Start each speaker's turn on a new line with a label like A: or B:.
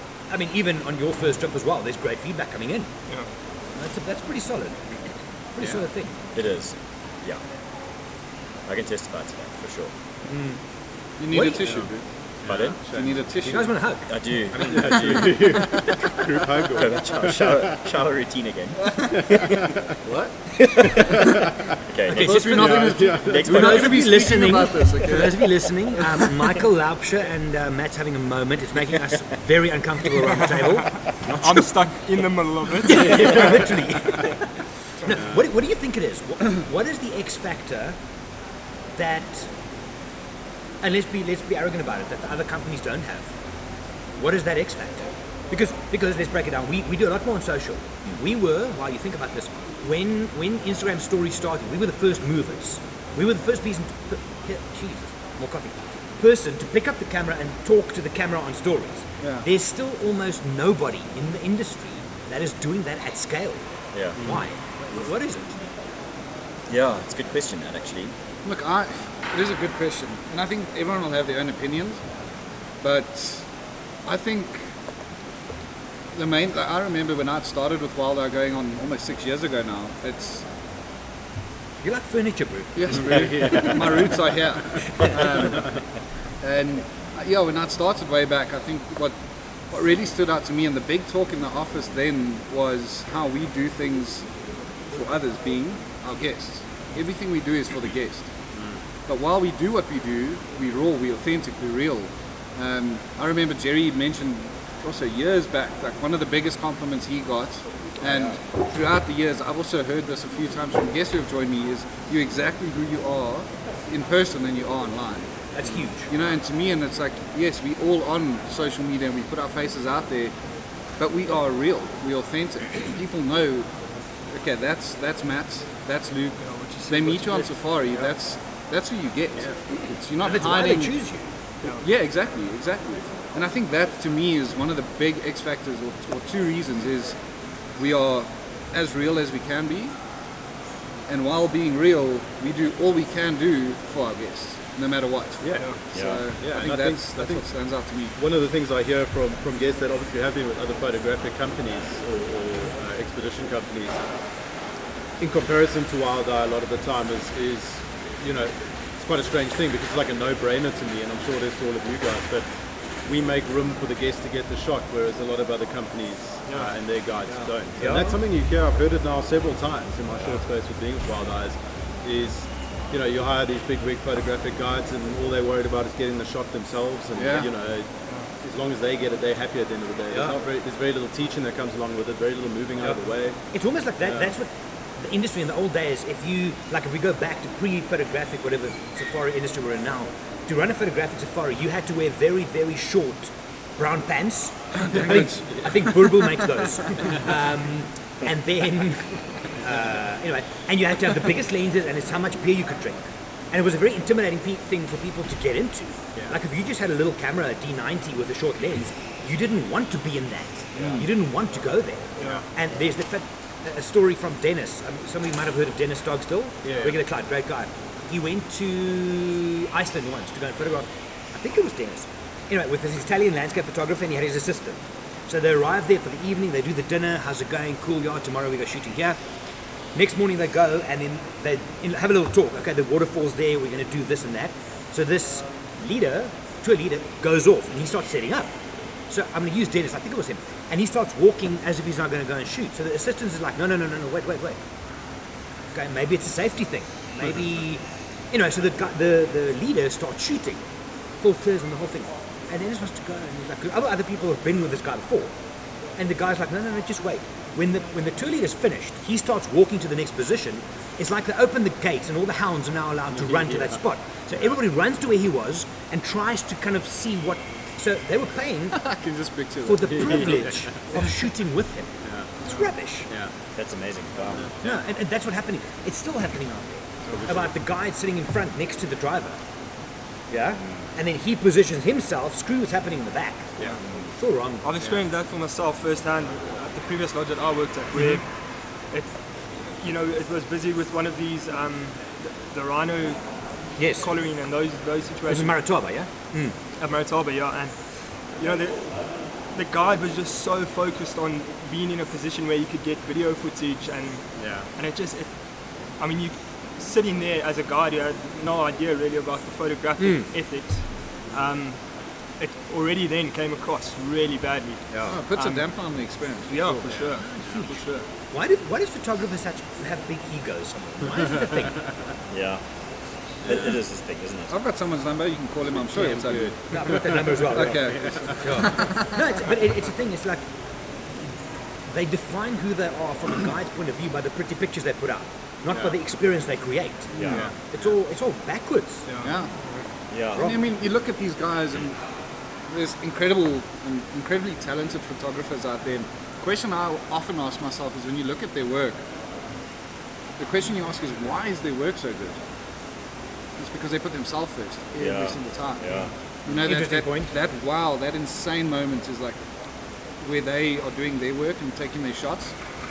A: I mean, even on your first trip as well, there's great feedback coming in.
B: Yeah.
A: That's, a, that's pretty solid. Pretty solid thing.
C: It is. Yeah. I can testify to that for sure.
D: You need
A: What
D: a
A: do you-
D: tissue, bro.
C: But then
D: You need a
A: You
D: tissue.
A: guys want to hug?
C: I do. I do.
E: group hug or-
C: Shower- shower, shower routine again.
D: What?
C: Okay.
A: Okay,
C: Next,
A: just for
D: not
A: the-
D: gonna-
E: yeah, yeah.
C: next
A: for
C: podcast.
A: those of you
D: speaking
A: listening,
D: about this, okay?
A: for those of you listening, um, Michael Laubscher and uh, Matt's having a moment. It's making us very uncomfortable around the table.
B: I'm stuck in the middle of it.
A: literally. no, what, what do you think it is? What, what is the X factor that, and let's be let's be arrogant about it, that the other companies don't have? What is that X factor? Because because let's break it down. We, we do a lot more on social. We were, while you think about this, when when Instagram stories started, we were the first movers. We were the first person. To, p- Jesus, more coffee. Person to pick up the camera and talk to the camera on stories.
D: Yeah.
A: There's still almost nobody in the industry that is doing that at scale.
C: Yeah.
A: Why? Wh- What is it?
C: Yeah. It's a good question. That actually.
D: Look, I, it is a good question, and I think everyone will have their own opinions. But I think the main. Like, I remember when I started with Wild Eye going on almost six years ago now. It's
A: You like furniture, bro.
D: yes, bro, my roots are here. Um, and uh, yeah, when I started way back, I think what what really stood out to me and the big talk in the office then was how we do things for others, being our guests. Everything we do is for the guest. But while we do what we do, we raw, we authentic, we real. Um, I remember Jerry mentioned also years back, like one of the biggest compliments he got, and throughout the years, I've also heard this a few times from guests who have joined me, is you're exactly who you are in person and you are online.
A: That's huge.
D: You know, and to me, and it's like, yes, we all on social media and we put our faces out there, but we are real, we authentic. People know, okay, that's that's Matt, that's Luke. they meet you on safari. That's that's who you get. It's, you're not
A: That's why
D: hiding.
A: they choose you.
D: Yeah, exactly, exactly. And I think that to me is one of the big X factors, or, or two reasons, is we are as real as we can be, and while being real, we do all we can do for our guests, no matter what.
E: Yeah.
D: So
E: Yeah,
D: I
E: and
D: think
E: I think-
D: that's,
E: I
D: that's
E: think-
D: what stands out to me.
E: One of the things I hear from, from guests that obviously have been with other photographic companies or, or uh, expedition companies, in comparison to Wild Eye, a lot of the time is, is, you know, it's quite a strange thing because it's like a no-brainer to me, and I'm sure it is to all of you guys. But we make room for the guests to get the shot, whereas a lot of other companies uh, and their guides don't. So And that's something you hear. I've heard it now several times in my short space with being with Wild Eyes. Is you know you hire these big wig photographic guides, and all they're worried about is getting the shot themselves, and
D: Yeah.
E: you know. As long as they get it, they're happy at the end of the day. There's, not very, there's very little teaching that comes along with it, very little moving out of the way.
A: It's almost like that. That's what the industry in the old days. If you like, if we go back to pre-photographic, whatever safari industry we're in now, to run a photographic safari, you had to wear very, very short brown pants. I think, I think Burbu makes those. Um, and then, uh, anyway, and you had to have the biggest lenses, and it's how much beer you could drink. And it was a very intimidating pe- thing for people to get into. Like if you just had a little camera, a D90 with a short lens, you didn't want to be in that. You didn't want to go there.
B: Yeah.
A: And there's the fact, a story from Dennis. Um, some of you might have heard of Dennis Dogstill,
E: Yeah.
A: regular client, great guy. He went to Iceland once to go and photograph. I think it was Dennis. Anyway, with this Italian landscape photographer, and he had his assistant. So they arrive there for the evening. They do the dinner. How's it going? Cool, yeah. Tomorrow we go shooting here. Next morning they go and then they in- have a little talk. Okay, the waterfall's there. We're going to do this and that. So this leader, tour leader, goes off and he starts setting up. So I'm going to use Dennis. I think it was him. And he starts walking as if he's not going to go and shoot. So the assistant is like, no, no, no, no, no, wait, wait, wait. Okay, maybe it's a safety thing. Maybe, you know. So the guy, the the leader starts shooting, filters and the whole thing. And Dennis wants to go. And he's like, 'cause other other people have been with this guy before. And the guy's like, no, no, no, just wait. When the when the tour leader's finished, he starts walking to the next position. It's like they open the gates and all the hounds are now allowed to
D: Mm-hmm,
A: run to that spot. So everybody runs to where he was and tries to kind of see what. So they were paying
D: I can just picture
A: for
D: that.
A: the privilege of shooting with him. It's rubbish.
E: Yeah.
C: That's amazing. Wow.
A: Yeah, and, and that's what happening. It's still happening out there. About the guy sitting in front next to the driver. Yeah. And then he positions himself. Screw what's happening in the back.
B: Yeah.
A: It's all wrong.
B: I've experienced that for myself firsthand at the previous lodge that I worked at, where it's you know it was busy with one of these um, the, the rhino
A: Yes. This
B: collaring and those those situations
A: is Marataba, yeah.
B: at Maritaba, yeah, and you know the the guide was just so focused on being in a position where you could get video footage and
E: Yeah.
B: and it just it, I mean you sitting there as a guide you had no idea really about the photographic ethics. Um, it already then came across really badly.
D: Oh, it puts a damper on the experience.
B: Yeah, for sure. For sure.
A: Why do why does photographers such have big egos? Why is it a thing?
C: Yeah. It, it is this thing, isn't it?
D: I've got someone's number. You can call him. I'm sure he'll tell you.
A: No, I've got that number as well. yeah.
D: Okay.
A: No, it's, but it, it's a thing. It's like they define who they are from a guide's point of view by the pretty pictures they put out, not by the experience they create.
C: Yeah. Yeah.
A: It's all it's all backwards.
D: Yeah.
C: Yeah.
D: And I mean, you look at these guys, and there's incredible, and incredibly talented photographers out there. And the question I often ask myself is when you look at their work, the question you ask is why is their work so good? It's because they put themselves first every
C: Yeah.
D: single time.
C: Yeah.
D: You know, that,
A: Interesting
D: that,
A: point.
D: that wow, that insane moment is like where they are doing their work and taking their shots.